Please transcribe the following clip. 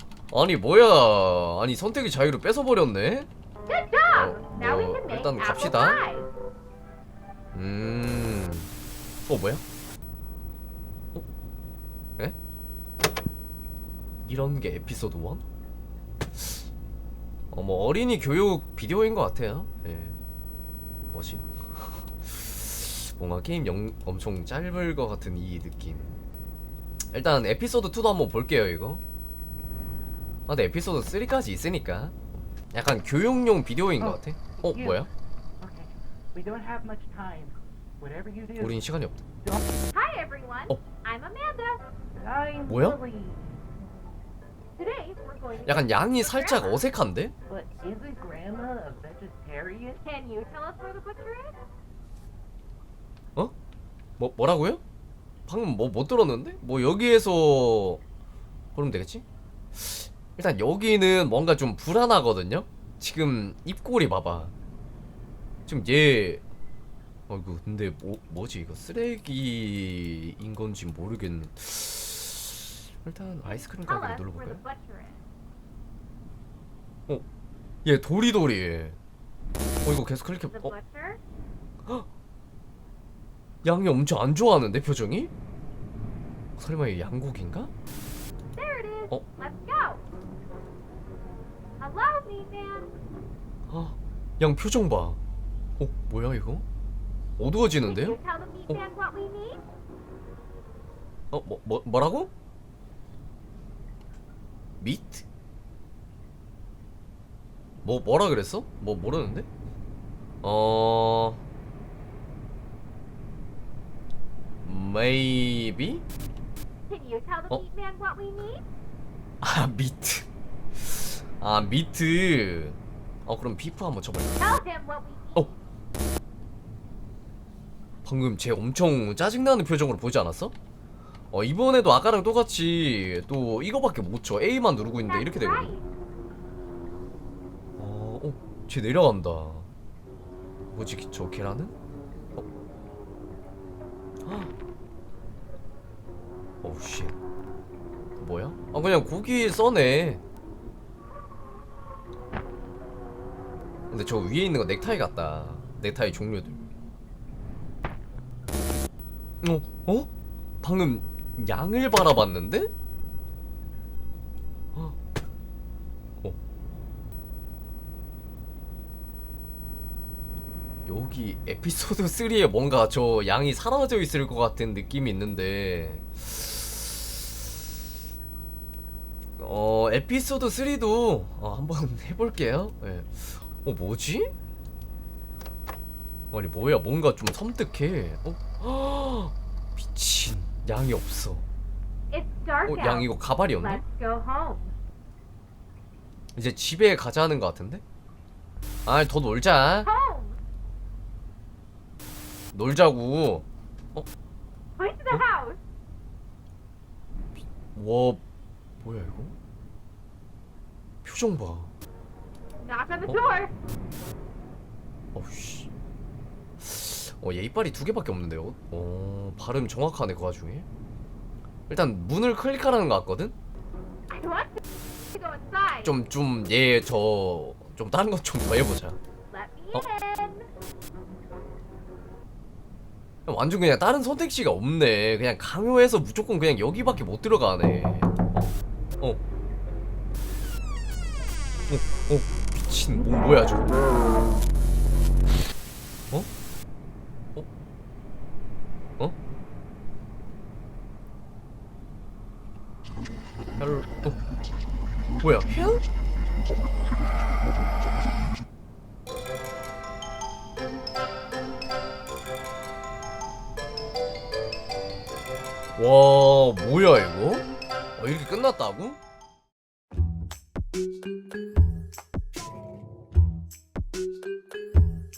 아니 뭐야 아니 선택의 자유를 뺏어버렸네 Good job. 어, now we 뭐, can make 일단 apple 갑시다. pie. 음... 어 뭐야? 어? 에? 이런 게 에피소드 1? 어뭐 어린이 교육 비디오인 것 같아요 예 뭐지? 뭔가 게임 영, 엄청 짧을 것 같은 이 느낌 일단 에피소드 2도 한번 볼게요 이거 아 근데 에피소드 3까지 있으니까 약간 교육용 비디오인 것 같아 어. 뭐야? Okay. We don't have much time. 우린 시간이 없다 Hi everyone. Oh. I'm Amanda. I'm 뭐야? Wooly. Today we're going to 약간 양이 살짝. 어색한데? 어? 뭐 뭐라고요? 방금 뭐 못 들었는데? 뭐 여기에서 그러면 되겠지? 일단 여기는 뭔가 좀 불안하거든요. 지금 입꼬리 봐봐. 지금 얘 어이구 근데 뭐 뭐지 이거 쓰레기인 건지 모르겠는. 일단 아이스크림 the 눌러볼까요? is. 얘 도리도리. 어 이거 계속 클릭해. 어 butcher? 양이 엄청 안 좋아하는데 표정이? 설마 얘 양고기인가? Meatman. 아, 양 표정 봐. 어, 뭐야 이거? 어두워지는데요? need? 어, 뭐, 뭐 뭐라고? 미트? 뭐 뭐라 그랬어? 뭐 모르는데? 어 maybe Oh. need? 아 미트 아 미트 어 그럼 비프 한번 쳐볼래 방금 쟤 엄청 짜증나는 표정으로 보지 않았어? 어 이번에도 아까랑 똑같이 또 이거밖에 못쳐 A만 누르고 있는데 이렇게 right. 어, 어, 쟤 내려간다. 뭐지, 저 계란은? 어? 헉. 어우, 씨. 뭐야? 아, 그냥 고기 써네. 근데 저 위에 있는 거 넥타이 같다. 넥타이 종류들. 어? 어? 방금 양을 바라봤는데? 어? 어? 여기 에피소드 3에 뭔가 저 양이 사라져 있을 것 같은 느낌이 있는데 어 에피소드 3도 어, 한번 해볼게요 예. 어 뭐지? 아니 뭐야 뭔가 좀 섬뜩해 어? 미친 양이 없어 It's dark 어, out. 양 이거 가발이었나? Let's go home. 이제 집에 가자 하는 것 같은데? 아더 놀자 Home. 놀자고 Point to the house. 와 뭐야 이거? 표정 봐 Knock on the Oh. door. 어우씨 어 얘 이빨이 두 개밖에 없는데요? 어 발음 정확하네 그 와중에 일단 문을 클릭하라는 것 같거든? 좀 좀 얘 저 좀 다른 것 좀 더 해보자 in. 완전 그냥 다른 선택지가 없네 그냥 강요해서 무조건 그냥 여기밖에 못 들어가네 어? 어? 어? 어? 미친 뭐, 뭐야 저거 어? 어? 어? 헬로 어? 뭐야 헬? 와 뭐야 이거? 어, 이렇게 끝났다고?